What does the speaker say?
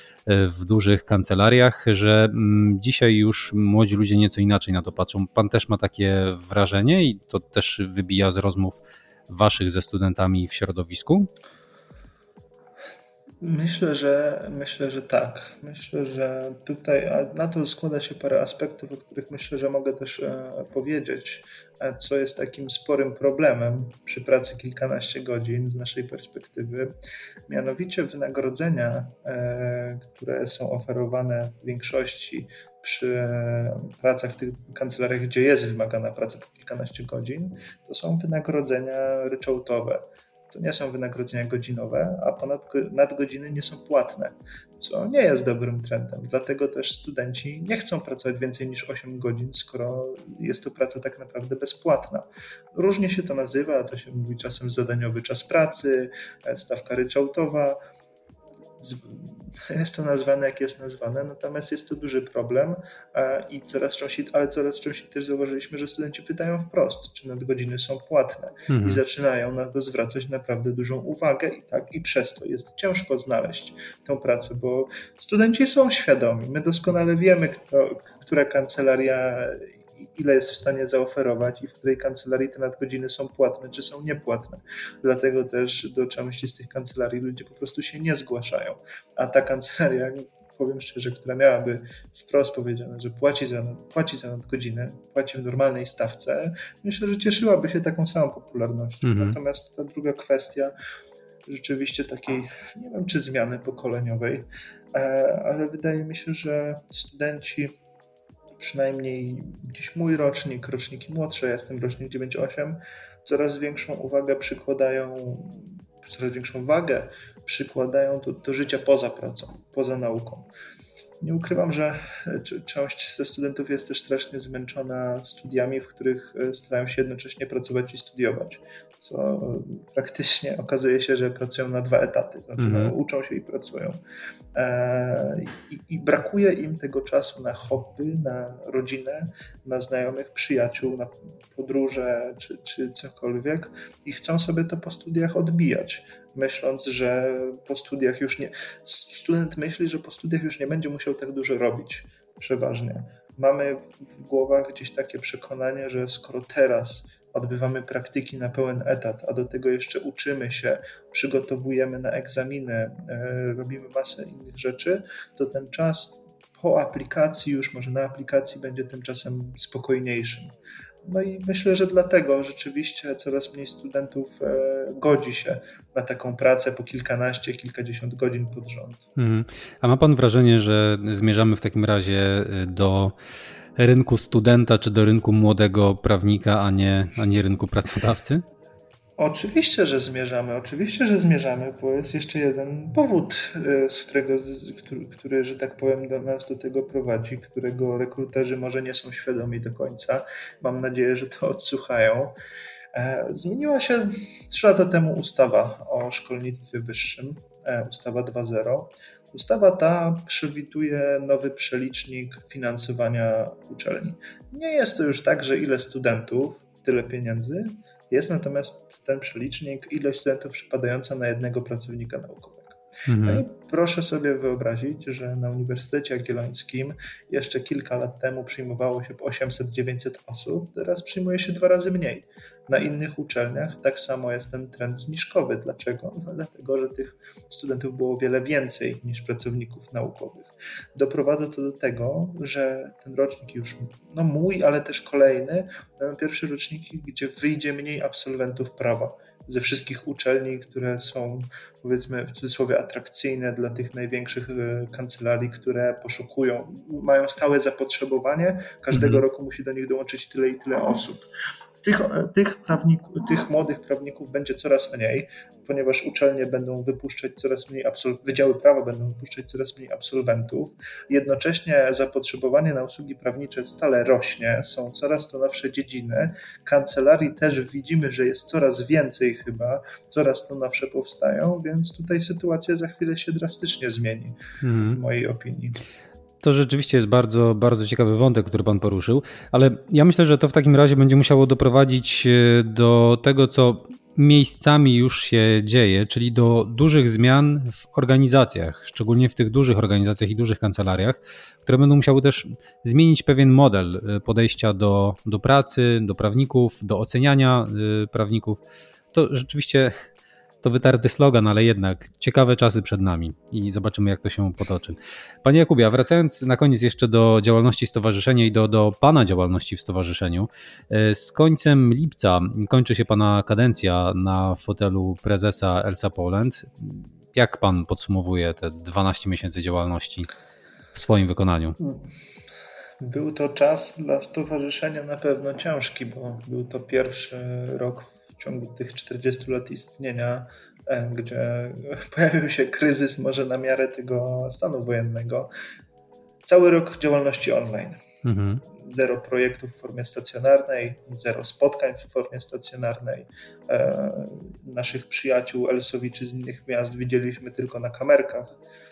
e, w dużych kancelariach, że mm, dzisiaj już młodzi ludzie nieco inaczej na to patrzą. Pan też ma takie wrażenie i to też wybija z rozmów waszych ze studentami w środowisku? Myślę, że myślę, że tak. Myślę, że tutaj na to składa się parę aspektów, o których myślę, że mogę też e, powiedzieć, e, co jest takim sporym problemem przy pracy kilkanaście godzin z naszej perspektywy. Mianowicie wynagrodzenia, e, które są oferowane w większości przy pracach w tych kancelariach, gdzie jest wymagana praca po kilkanaście godzin, to są wynagrodzenia ryczałtowe to nie są wynagrodzenia godzinowe, a ponad nadgodziny nie są płatne, co nie jest dobrym trendem. Dlatego też studenci nie chcą pracować więcej niż 8 godzin, skoro jest to praca tak naprawdę bezpłatna. Różnie się to nazywa, to się mówi czasem zadaniowy czas pracy, e, stawka ryczałtowa. Jest to nazwane jak jest nazwane, natomiast jest to duży problem i coraz częściej, ale coraz częściej też zauważyliśmy, że studenci pytają wprost, czy nadgodziny są płatne mhm. i zaczynają na to zwracać naprawdę dużą uwagę i tak i przez to jest ciężko znaleźć tę pracę, bo studenci są świadomi, my doskonale wiemy, kto, która kancelaria ile jest w stanie zaoferować i w której kancelarii te nadgodziny są płatne czy są niepłatne. Dlatego też do części z tych kancelarii ludzie po prostu się nie zgłaszają. A ta kancelaria, powiem szczerze, która miałaby wprost powiedziane, że płaci za, płaci za nadgodzinę, płaci w normalnej stawce, myślę, że cieszyłaby się taką samą popularnością. Mhm. Natomiast ta druga kwestia, rzeczywiście takiej, nie wiem czy zmiany pokoleniowej, e, ale wydaje mi się, że studenci przynajmniej gdzieś mój rocznik, roczniki młodsze, ja jestem rocznik 98, coraz większą uwagę przykładają, coraz większą wagę przykładają do, do życia poza pracą, poza nauką. Nie ukrywam, że e, część ze studentów jest też strasznie zmęczona studiami, w których e, starają się jednocześnie pracować i studiować, co praktycznie okazuje się, że pracują na dwa etaty, znaczy mm -hmm. uczą się i pracują. E, I, I, brakuje im tego czasu na hobby, na rodzinę, na znajomych, przyjaciół, na podróże czy, czy cokolwiek i chcą sobie to po studiach odbijać, myśląc, że po studiach już nie. Student myśli, że po studiach już nie będzie musiał tak dużo robić, przeważnie. Mamy w głowach gdzieś takie przekonanie, że skoro teraz odbywamy praktyki na pełen etat, a do tego jeszcze uczymy się, przygotowujemy na egzaminy, e, robimy masę innych rzeczy, to ten czas po aplikacji, już może na aplikacji, będzie tym czasem spokojniejszym. No i myślę, że dlatego rzeczywiście coraz mniej studentów e, godzi się na taką pracę po kilkanaście, kilkadziesiąt godzin pod rząd. Mhm. A ma Pan wrażenie, że zmierzamy w takim razie e, do rynku studenta czy do rynku młodego prawnika, a nie, a nie rynku pracodawcy? Oczywiście, że zmierzamy, oczywiście, że zmierzamy, bo jest jeszcze jeden powód, e, z którego, który, który, że tak powiem, do nas do tego prowadzi, którego rekruterzy może nie są świadomi do końca. Mam nadzieję, że to odsłuchają. E, zmieniła się trzy lata temu ustawa o szkolnictwie wyższym, e, ustawa 2.0. Ustawa ta przewiduje nowy przelicznik finansowania uczelni. Nie jest to już tak, że ile studentów, tyle pieniędzy. Jest natomiast ten przelicznik, ilość studentów przypadająca na jednego pracownika naukowego. Mhm. No i proszę sobie wyobrazić, że na Uniwersytecie Jagiellońskim jeszcze kilka lat temu przyjmowało się 800-900 osób, teraz przyjmuje się dwa razy mniej. Na innych uczelniach tak samo jest ten trend zniżkowy. Dlaczego? No dlatego, że tych studentów było wiele więcej niż pracowników naukowych. Doprowadza to do tego, że ten rocznik już, no mój, ale też kolejny, będą pierwsze roczniki, gdzie wyjdzie mniej absolwentów prawa ze wszystkich uczelni, które są powiedzmy w cudzysłowie atrakcyjne dla tych największych e, kancelarii, które poszukują, mają stałe zapotrzebowanie, każdego mm -hmm. roku musi do nich dołączyć tyle i tyle osób. Tych, tych, prawników, tych młodych prawników będzie coraz mniej, ponieważ uczelnie będą wypuszczać coraz mniej absolwentów, wydziały prawa będą wypuszczać coraz mniej absolwentów. Jednocześnie zapotrzebowanie na usługi prawnicze stale rośnie, są coraz to nowsze dziedziny. Kancelarii też widzimy, że jest coraz więcej chyba, coraz to nowsze powstają, więc tutaj sytuacja za chwilę się drastycznie zmieni, hmm. w mojej opinii. To rzeczywiście jest bardzo, bardzo ciekawy wątek, który Pan poruszył, ale ja myślę, że to w takim razie będzie musiało doprowadzić e, do tego, co miejscami już się dzieje, czyli do dużych zmian w organizacjach, szczególnie w tych dużych organizacjach i dużych kancelariach, które będą musiały też zmienić pewien model e, podejścia do, do pracy, do prawników, do oceniania e, prawników. To rzeczywiście to wytarty slogan, ale jednak ciekawe czasy przed nami i zobaczymy, jak to się potoczy. Panie Jakubie, wracając na koniec jeszcze do działalności stowarzyszenia i do, do Pana działalności w stowarzyszeniu, e, z końcem lipca kończy się Pana kadencja na fotelu prezesa Elsa Poland. Jak Pan podsumowuje te 12 miesięcy działalności w swoim wykonaniu? Był to czas dla stowarzyszenia na pewno ciężki, bo był to pierwszy rok ciągu tych 40 lat istnienia, e, gdzie pojawił się kryzys może na miarę tego stanu wojennego. Cały rok działalności online. Mhm. zero projektów w formie stacjonarnej, zero spotkań w formie stacjonarnej. Naszych przyjaciół Elsowiczy z innych miast widzieliśmy tylko na kamerkach